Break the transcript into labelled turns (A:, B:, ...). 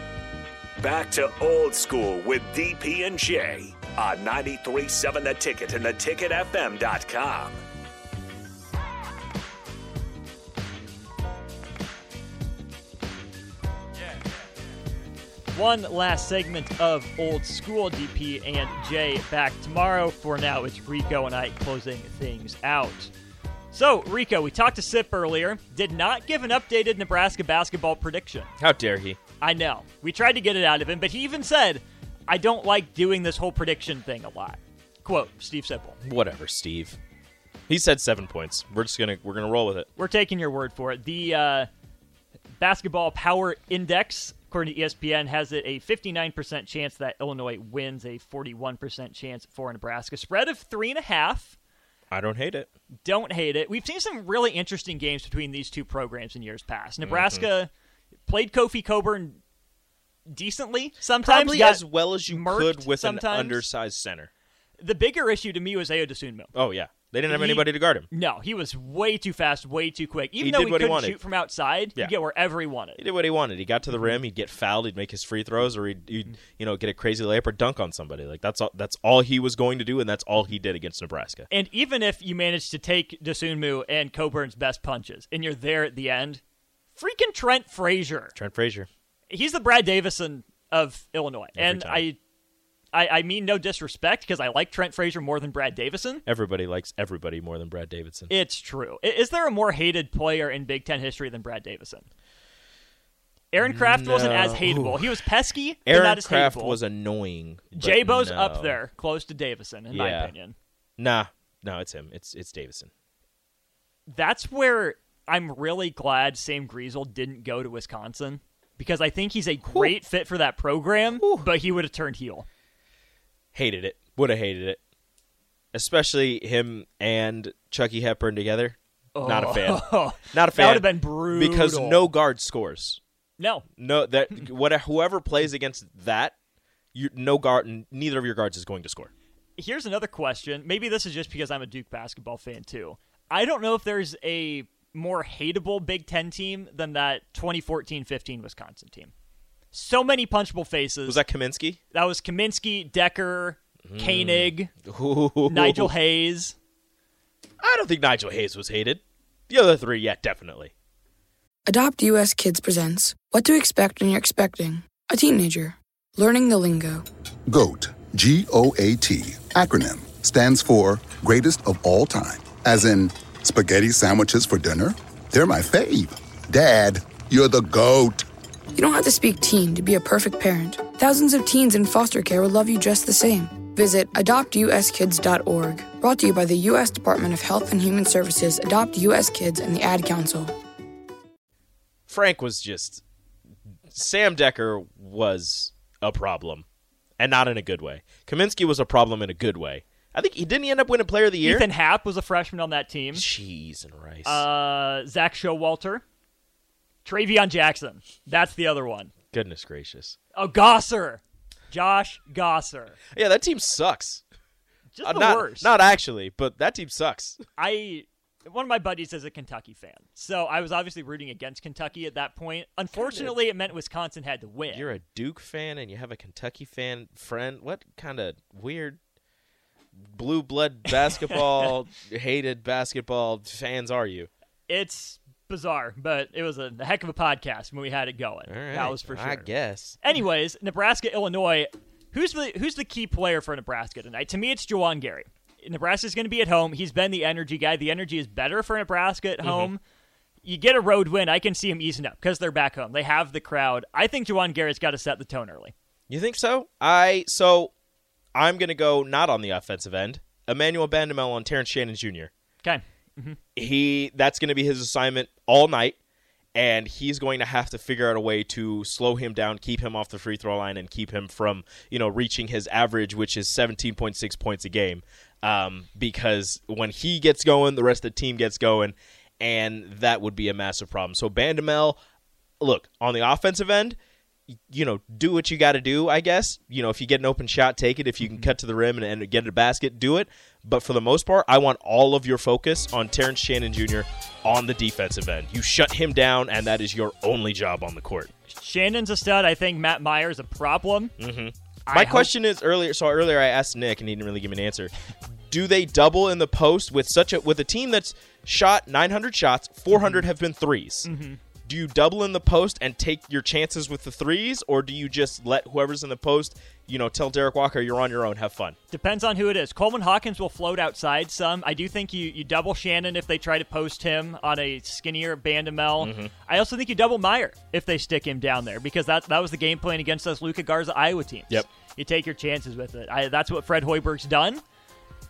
A: Back to old school with DP and J on 93.7 The Ticket and theticketfm.com.
B: One last segment of Old School DP and J back tomorrow. For now, it's Rico and I closing things out. So, Rico, we talked to Sip earlier, did not give an updated Nebraska basketball prediction.
C: How dare he?
B: I know. We tried to get it out of him, but he even said, I don't like doing this whole prediction thing a lot. Quote, Steve Sipple.
C: Whatever, Steve. He said seven points. We're just gonna we're gonna roll with it.
B: We're taking your word for it. The uh, basketball power index, according to ESPN, has it a 59% chance that Illinois wins, a 41% chance for Nebraska. Spread of three and a half.
C: I don't hate it.
B: Don't hate it. We've seen some really interesting games between these two programs in years past. Nebraska played Kofi Cockburn decently sometimes.
C: Probably as well as you could with
B: sometimes.
C: an undersized center.
B: The bigger issue to me was Ayo Dosunmu.
C: Oh yeah, they didn't have
B: He-
C: anybody to guard him.
B: No, he was way too fast, way too quick. Even
C: He
B: though he
C: he
B: couldn't
C: wanted.
B: shoot from outside,
C: Yeah.
B: he'd get wherever he wanted.
C: He did what he wanted. He got to the rim. He'd get fouled. He'd make his free throws, or he'd, he'd you know get a crazy layup or dunk on somebody. Like that's all. That's all he was going to do, and that's all he did against Nebraska.
B: And even if you manage to take Dosunmu and Cockburn's best punches, and you're there at the end, freaking Trent Frazier.
C: Trent Frazier.
B: He's the Brad Davison of Illinois,
C: Every
B: and. I, I, I mean no disrespect because I like Trent Frazier more than Brad Davison.
C: Everybody likes everybody more than Brad Davison.
B: It's true. Is there a more hated player in Big Ten history than Brad Davison? Aaron Craft wasn't as
C: No.
B: hateable. He was pesky,
C: Aaron Craft
B: hateable.
C: was annoying. but
B: J-Bo's
C: no.
B: up there, close to Davison, in my opinion.
C: Nah, no, it's him. It's it's Davison.
B: That's where I'm really glad Sam Griesel didn't go to Wisconsin because I think he's a great fit for that program, but he would have turned heel.
C: Hated it. Would have hated it. Especially him and Chucky Hepburn together. Oh. Not a fan. Oh. Not a fan.
B: That would have been brutal.
C: because no guard scores.
B: No.
C: No, that what whoever plays against that, you no guard. Neither of your guards is going to score.
B: Here's another question. Maybe this is just because I'm a Duke basketball fan too. I don't know if there's a more hateable Big Ten team than that 2014-15 Wisconsin team. So many punchable faces.
C: Was that Kaminsky?
B: That was Kaminsky, Dekker,
C: Mm.
B: Koenig,
C: Ooh.
B: Nigel Hayes.
C: I don't think Nigel Hayes was hated. The other three, yeah, definitely.
D: Adopt US Kids presents What to Expect When You're Expecting a Teenager. Learning the lingo.
E: GOAT, G O A T, acronym, stands for Greatest of All Time. As in, spaghetti sandwiches for dinner? They're my fave. Dad, you're the GOAT.
D: You don't have to speak teen to be a perfect parent. Thousands of teens in foster care will love you just the same. Visit adoptuskids.org. Brought to you by the U.S. Department of Health and Human Services, Adopt U.S. Kids, and the Ad Council.
C: Frank was just Sam Dekker was a problem, and not in a good way. Kaminsky was a problem in a good way. I think he didn't he end up winning Player of the Year.
B: Ethan Happ was a freshman on that team.
C: Cheese and rice.
B: Uh, Zak Showalter. Traevon Jackson. That's the other one.
C: Goodness gracious.
B: Oh, Gasser. Josh Gasser.
C: Yeah, that team sucks.
B: Just
C: Uh,
B: the
C: not,
B: worst.
C: not actually, but that team sucks.
B: I one of my buddies is a Kentucky fan, so I was obviously rooting against Kentucky at that point. Unfortunately, it meant Wisconsin had to win.
C: You're a Duke fan and you have a Kentucky fan friend. What kind of weird blue blood basketball hated basketball fans are you?
B: it's bizarre, but it was a, heck of a podcast when we had it going.
C: Right,
B: that was for sure.
C: I guess.
B: Anyways, Nebraska, Illinois. Who's the who's the key player for Nebraska tonight? To me, it's Juwan Gary. Nebraska's going to be at home. He's been the energy guy. The energy is better for Nebraska
C: Mm-hmm.
B: at home. You get a road win, I can see him easing up because they're back home. They have the crowd. I think Juwan Gary's got to set the tone early.
C: You think so? I so I'm gonna go not on the offensive end. Emmanuel Bandoumel on Terrence Shannon Jr.
B: Okay.
C: He that's gonna be his assignment all night. and he's going to have to figure out a way to slow him down, keep him off the free throw line, and keep him from you know reaching his average, which is 17.6 points a game. Um, because when he gets going, the rest of the team gets going, and that would be a massive problem. So Bandamel, look on the offensive end you know, do what you got to do, I guess. You know, if you get an open shot, take it. If you can cut to the rim and, and get a basket, do it. But for the most part, I want all of your focus on Terrence Shannon Jr. on the defensive end. You shut him down, and that is your only job on the court.
B: Shannon's a stud. I think Matt Mayer's a problem.
C: Mm-hmm. My question is earlier. So earlier, I asked Nick, and he didn't really give me an answer. Do they double in the post with such a with a team that's shot 900 shots, 400 have been 3s
B: Mm-hmm.
C: Do you double in the post and take your chances with the threes, or do you just let whoever's in the post, you know, tell Derek Walker you're on your own, have fun?
B: Depends on who it is. Coleman Hawkins will float outside some. I do think you, you double Shannon if they try to post him on a skinnier Bandoumel.
C: Mm-hmm.
B: I also think you double Mayer if they stick him down there because that that was the game plan against those Luka Garza Iowa teams.
C: Yep.
B: You take your chances with it. I, that's what Fred Hoiberg's done.